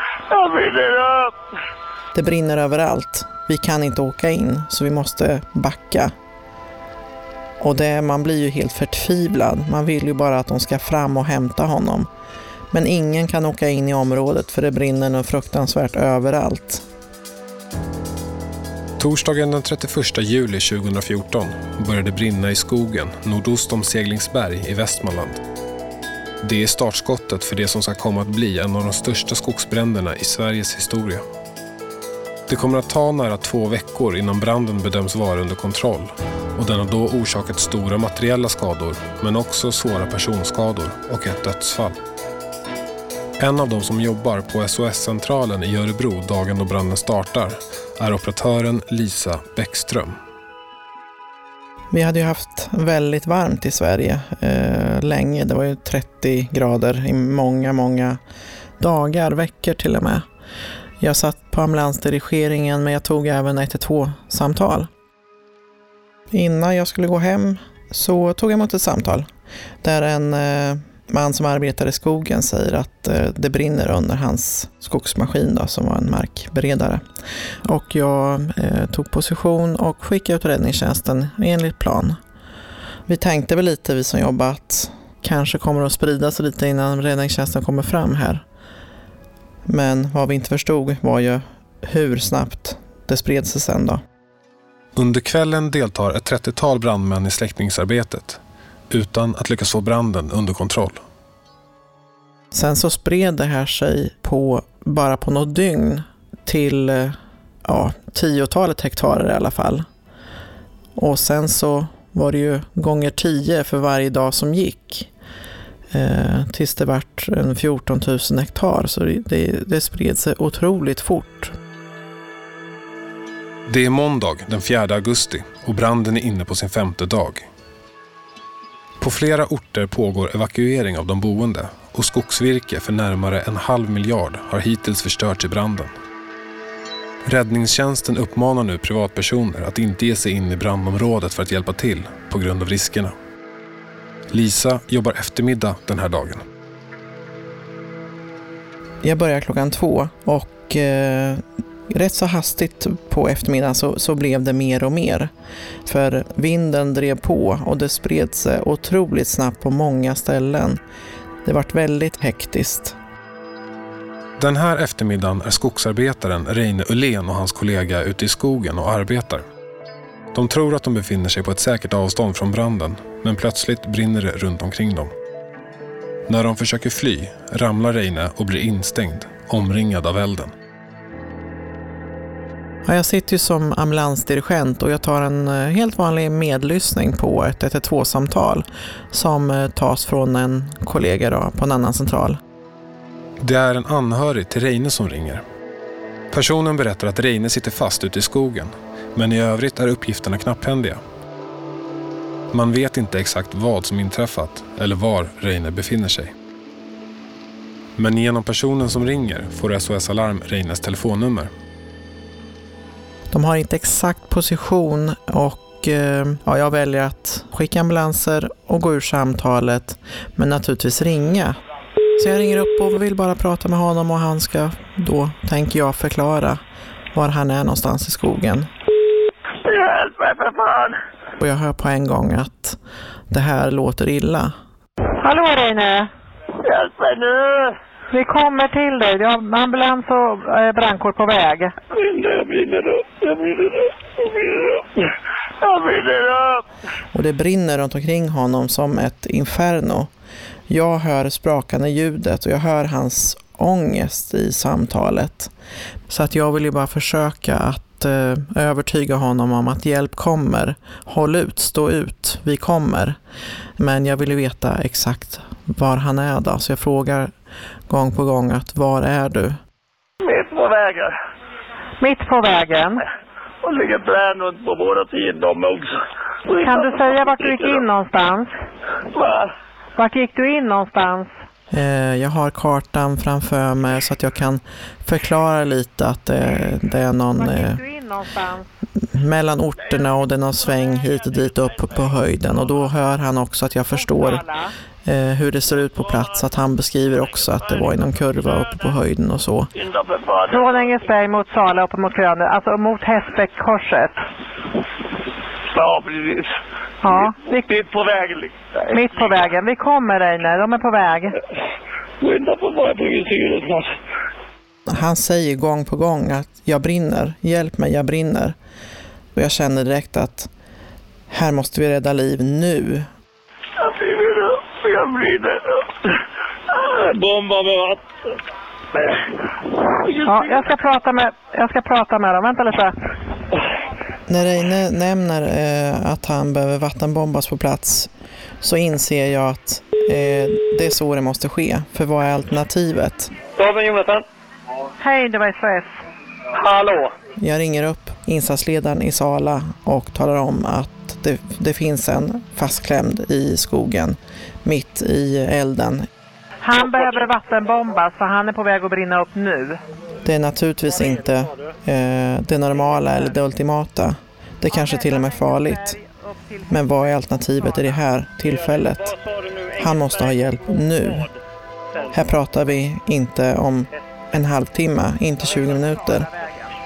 Jag brinner upp. Det brinner överallt. Vi kan inte åka in, så vi måste backa. Och det, man blir ju helt förtvivlad. Man vill ju bara att de ska fram och hämta honom. Men ingen kan åka in i området för det brinner nog fruktansvärt överallt. Torsdagen den 31 juli 2014 började brinna i skogen nordost om Seglingsberg i Västmanland. Det är startskottet för det som ska komma att bli en av de största skogsbränderna i Sveriges historia. Det kommer att ta nära två veckor innan branden bedöms vara under kontroll och den har då orsakat stora materiella skador men också svåra personskador och ett dödsfall. En av de som jobbar på SOS-centralen i Örebro dagen då branden startar är operatören Lisa Bäckström. Vi hade ju haft väldigt varmt i Sverige eh, länge. Det var ju 30 grader i många, många dagar, veckor till och med. Jag satt på ambulansdirigeringen men jag tog även 112-samtal. Innan jag skulle gå hem så tog jag emot ett samtal där en eh, man som arbetar i skogen säger att eh, det brinner under hans skogsmaskin då, som var en markberedare. Och jag eh, tog position och skickade ut räddningstjänsten enligt plan. Vi tänkte väl lite, vi som jobbat, kanske kommer att sprida sig lite innan räddningstjänsten kommer fram här. Men vad vi inte förstod var ju hur snabbt det spred sig sen då. Under kvällen deltar ett 30-tal brandmän i släckningsarbetet utan att lyckas få branden under kontroll. Sen så spred det här sig på, bara på något dygn till eh, ja, tiotalet hektar i alla fall. Och sen så var det ju gånger tio för varje dag som gick. Eh, tills det vart en 14 000 hektar, så det, det, det spred sig otroligt fort. Det är måndag den 4 augusti och branden är inne på sin femte dag. På flera orter pågår evakuering av de boende och skogsvirke för närmare en halv miljard har hittills förstörts i branden. Räddningstjänsten uppmanar nu privatpersoner att inte ge sig in i brandområdet för att hjälpa till på grund av riskerna. Lisa jobbar eftermiddag den här dagen. Jag börjar klockan två och eh, rätt så hastigt på eftermiddagen så, så blev det mer och mer. För vinden drev på och det spred sig otroligt snabbt på många ställen. Det vart väldigt hektiskt. Den här eftermiddagen är skogsarbetaren Reine Ullén och hans kollega ute i skogen och arbetar. De tror att de befinner sig på ett säkert avstånd från branden, men plötsligt brinner det runt omkring dem. När de försöker fly ramlar Reine och blir instängd, omringad av elden. Ja, jag sitter ju som ambulansdirigent och jag tar en eh, helt vanlig medlyssning på ett 112-samtal som eh, tas från en kollega då, på en annan central. Det är en anhörig till Reine som ringer. Personen berättar att Reine sitter fast ute i skogen, men i övrigt är uppgifterna knapphändiga. Man vet inte exakt vad som inträffat eller var Reine befinner sig. Men genom personen som ringer får SOS Alarm Reines telefonnummer de har inte exakt position och eh, ja, jag väljer att skicka ambulanser och gå ur samtalet, men naturligtvis ringa. Så jag ringer upp och vill bara prata med honom och han ska då, tänker jag, förklara var han är någonstans i skogen. Hjälp mig för fan! Och jag hör på en gång att det här låter illa. Hallå Reine! Hjälp mig nu! Vi kommer till dig. Vi har ambulans och eh, brandkår på väg. Jag brinner upp, jag brinner upp, jag brinner upp. Jag brinner upp! Och det brinner runt omkring honom som ett inferno. Jag hör sprakande ljudet och jag hör hans ångest i samtalet. Så att jag vill ju bara försöka att eh, övertyga honom om att hjälp kommer. Håll ut, stå ut, vi kommer. Men jag vill ju veta exakt var han är då, så jag frågar gång på gång att var är du? Mitt på vägen. Mitt på vägen. Och ligger plän runt på båda sidor också. Kan du säga vart du gick in någonstans? Va? Vart gick du in någonstans? Eh, jag har kartan framför mig så att jag kan förklara lite att det, det är någon... Vart Eh, gick du in någonstans? Mellan orterna och är någon sväng hit och dit upp på höjden och då hör han också att jag förstår eh, hur det ser ut på plats. Att han beskriver också att det var i någon kurva uppe på höjden och så. Från Ängelberg mot Sala upp mot Kröne, alltså mot Hästbäckkorset. Ja, precis. Ja, Mitt på vägen mitt på vägen. Vi kommer Reine, de är på väg. Skynda fan, jag blir syret snart. Han säger gång på gång att jag brinner, hjälp mig, jag brinner. Och jag känner direkt att här måste vi rädda liv nu. Jag brinner upp, jag brinner upp. Bomba med vatten. Ja, jag ska prata med, jag ska prata med dem. Vänta lite. När Reine nämner eh, att han behöver vattenbombas på plats så inser jag att eh, det är så det måste ske. För vad är alternativet? David Jonathan. Hej, det var SOS. Hallå. Jag ringer upp insatsledaren i Sala och talar om att det, det finns en fastklämd i skogen mitt i elden. Han behöver vattenbombas för han är på väg att brinna upp nu. Det är naturligtvis inte eh, det normala eller det ultimata. Det kanske till och med är farligt. Men vad är alternativet i det här tillfället? Han måste ha hjälp nu. Här pratar vi inte om en halvtimme, inte 20 minuter,